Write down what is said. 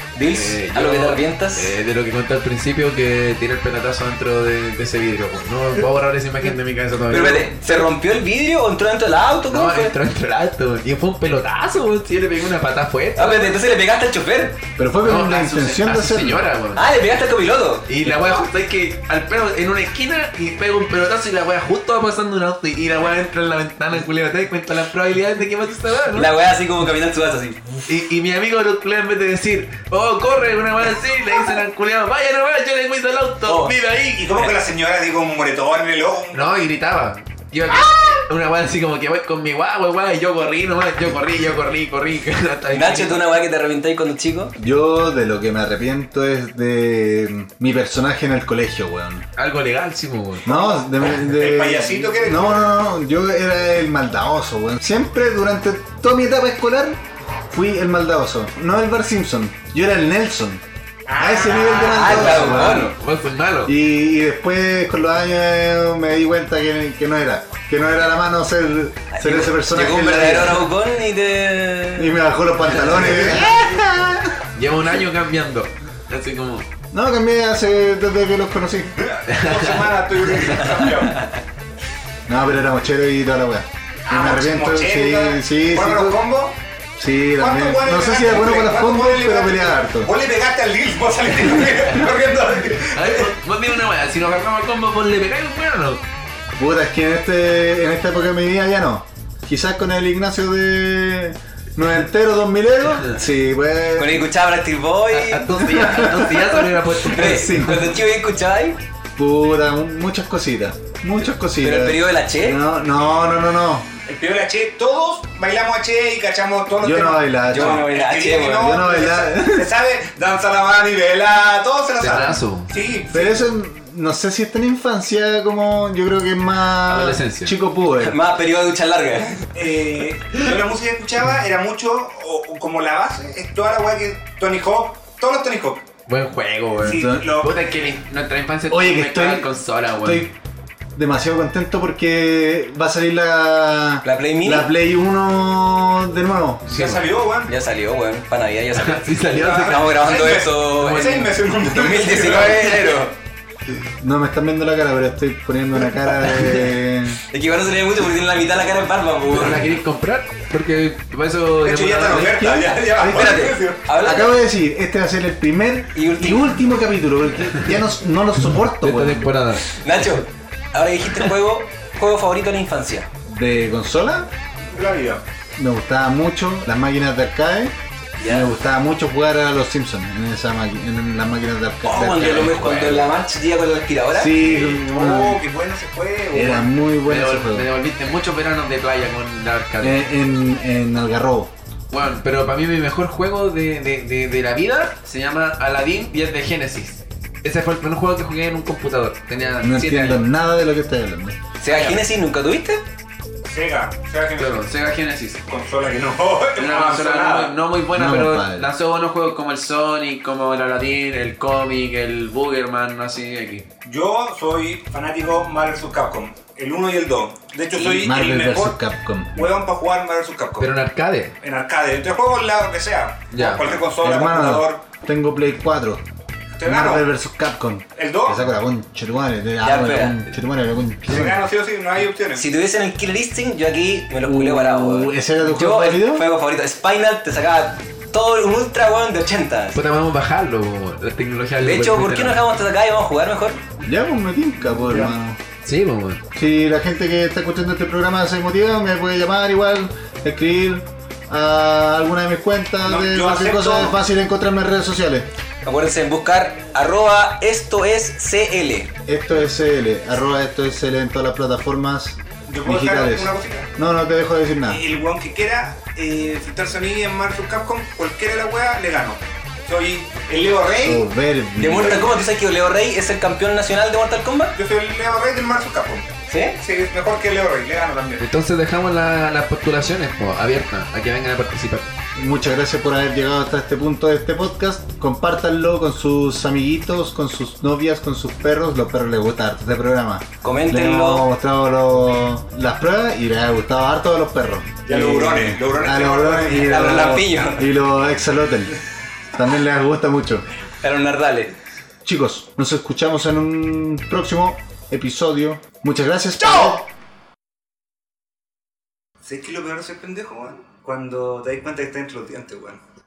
Bills, Eh, a lo yo, que te arrepientas. eh, de lo que conté al principio, que tiré el pelotazo dentro de, de ese vidrio. pues. No puedo borrar esa imagen de mi cabeza todavía. pero espérate, ¿se rompió el vidrio o entró dentro del auto? ¿Cómo No, fue? entró entre el alto. Y fue un pelotazo, weón. Sí, yo le pegué una pata fuerte. Ah, espérate, entonces le pegaste al chofer. Pero fue No, con la a su- intención a de su hacerlo. señora, weón. Ah, le pegaste al copiloto. Y la wea justo es que al pedo en una esquina y pega un pelotazo y la wea justo va pasando un auto y- y la wea entra en la ventana, culero, te das cuenta las probabilidades de que pase esta wea, ¿no? La weá así como caminando en su casa, así. Y, y mi amigo los culeros en vez de decir, oh, corre, una wea así, le dicen al culero, vaya nomás, yo le cuido el auto, Oh. vive ahí. Y como que la señora digo un moretón en el ojo. No, y gritaba. Yo, Una wea así como que voy con mi guagua, guagua, y yo corrí nomás, yo corrí, yo corrí, corrí. hasta ahí. Nacho, ¿tú una weá que te arrepentáis cuando chico? Yo de lo que me arrepiento es de mm, mi personaje en el colegio, weón. Algo legal, sí, mo, weón. No, de, de- ¿El payasito que eres? No, no, no, yo era el maldadoso, weón. Siempre durante toda mi etapa escolar fui el maldadoso. No el Bar Simpson, yo era el Nelson. A ese nivel de Ah, el maldadoso, weón. bravucón. Vos sos malo. Y, y después con los años eh, me di cuenta que, que no era. Que no era la mano ser, ser ese personaje. Llegó un en la verdadero vida. bravucón y Y te... me bajó los pantalones. Llevo un año cambiando. Así como... no, cambié hace desde que los conocí. Dos semanas estoy cambiado. No, pero era mochero y toda la weá. Ah, Y me arrepiento, sí, sí, sí. Bueno, los tú- combos. Sí, ¿Cuántos también. goles eh, No le sé si pegaste? era bueno con los ¿Cuántos combos, goles le pero pegaste? peleaba harto. Vos le pegaste al Lil, vos saliste corriendo. corriendo. A ver, vos- vos dime una weá, si nos agarramos al combo, vos le pegáis un weón o no. Puta, es que en, este, en esta época de mi vida ya no. Quizás con el Ignacio de noventero, dos milero. Sí, Con el pues. que escuchaba Brastil Boy. Ah, Entonces ya, entonces ya se le hubiera puesto un Pero, tres. sí. Cuando chico ya escuchabais, Puta, mu- muchas cositas. Muchas cositas. pero el periodo de la Che. No, no, no, no, no. El piola Che, todos bailamos a Che y cachamos todos los Yo no temas. bailaba, Yo no che. bailaba, Es que Che, dije que weón. Yo no bailaba. Se sabe, danza la manivela, todo se lo sabe. Abrazo. Sí, Pero eso no sé si es tan infancia como yo creo que es más Adolescencia. chico puber. Más periodo de ducha larga. eh, yo la música que escuchaba era mucho, o, o como la base, es toda la weá que Tony Hawk, todos los Tony Hawk. Buen juego, weón. Sí, Entonces, lo- Puta, es que mi- nuestra infancia Oye, que mezclaba estoy- consola, weón. Estoy demasiado contento porque va a salir la, ¿La Play Mini? la Play 1 de nuevo. Sí, ya weón. salió, weón. Ya salió, weón. Para Navidad ya salió. Sí, salió hace Estamos grabando Seis esto meses. Seis en meses, un 2019 de enero. No me están viendo la cara, pero estoy poniendo una cara de. Es que igual no se le ve mucho porque tiene la mitad de la cara en barba, ¿No la weón. queréis comprar? Porque para eso... De hecho, ya está la tenemos la- oferta, ya, ya bajó el precio. Espérate, Acabo hablando. de decir, este va a ser el primer Y y último, último. capítulo, porque ya no, no lo soporto. de esta weón. temporada. Nacho, ahora que dijiste juego, juego favorito de la infancia. ¿De consola? La vida. Me gustaba mucho las máquinas de arcade. Ya. Me gustaba mucho jugar a los Simpsons en, esa maqui- en las máquinas de arca- de Oh, arcade. cuando, lo- cuando la marcha llega con la aspiradora. Sí, Oh, bueno, qué bueno se fue. era weón. muy Me, bueno ese devol- me juego. devolviste muchos veranos de playa con la arcade. Eh, En, en Algarrobo. Bueno, pero para mí mi mejor juego de, de- de- de la vida se llama Aladdin y es de Genesis. Ese fue el primer juego que jugué en un computador. Tenía No 7 entiendo años. nada de lo que estoy hablando. Sega Genesis nunca tuviste? Sega, Sega que Claro, Sega Genesis. Consola que no. Una no avanzó consola no nada. muy, no muy buena, No, pero compadre. lanzó buenos juegos como el Sonic, como el Aladdin, el Comic, el Boogerman, así aquí. Yo soy fanático Marvel vs Capcom, el 1 y el 2. De hecho, soy el Marvel vs. mejor Capcom. weón para jugar Marvel vs Capcom. Pero en arcade. en arcade, entre juegos la que sea. Ya. Cualquier consola, Hermano, computador. tengo Play 4. Te gano. Marvel vs. Capcom. El Te 2, saco la concha, tu madre, te Ya, hago la espera. concha, tu madre, la concha, tu te madre. gano sí o sí, no hay opciones. Si tuviesen el Killer Instinct, yo aquí me lo culé parado, Uh, weón. ¿ese era tu Yo, juego favorito? El juego favorito. Spinal te sacaba todo un ultra weón de 80. Pues, Puta, vamos a bajarlo, bo. la tecnología De lo hecho, ¿por permite, qué no ¿no? dejamos hasta acá y vamos a jugar mejor? Ya, pues me tinca, por hermano. Sí, bo, bo. Si la gente que está escuchando este programa se motiva, me puede llamar igual, escribir a alguna de mis cuentas, No, de yo cualquier acepto. cosa, es fácil encontrarme en redes sociales. Acuérdense en buscar arroba esto es CL. Esto es CL, arroba esto es CL en todas las plataformas Yo puedo dejar digitales. una cosita. No, no te dejo de decir nada. El weón que quiera eh, enfrentarse a mí en Marvel vs Capcom, cualquiera de la weas, le gano. Soy el Leo Rey. De Soberbio. Mortal Kombat, ¿tú sabes que Leo Rey es el campeón nacional de Mortal Kombat? Yo soy el Leo Rey del Marvel vs Capcom. ¿Sí? Sí, es mejor que el Leo Rey, le gano también. Entonces dejamos la- las postulaciones bo, abiertas a que vengan a participar. Muchas gracias por haber llegado hasta este punto de este podcast. Compártanlo con sus amiguitos, con sus novias, con sus perros. Los perros les gusta harto este programa. Les hemos Coméntenlo. mostrado lo- las pruebas y les ha gustado harto a los perros. Y a los Eh, hurones, los hurones a se los llaman. hurones y A los los- lampiños. Y los exalotes. También les gusta mucho. Era un nardale. Chicos, nos escuchamos en un próximo episodio. Muchas gracias. ¡Chao! ¿Sabes qué es lo peor de ser pendejo, weón? Cuando te das cuenta que está entre los dientes, weón.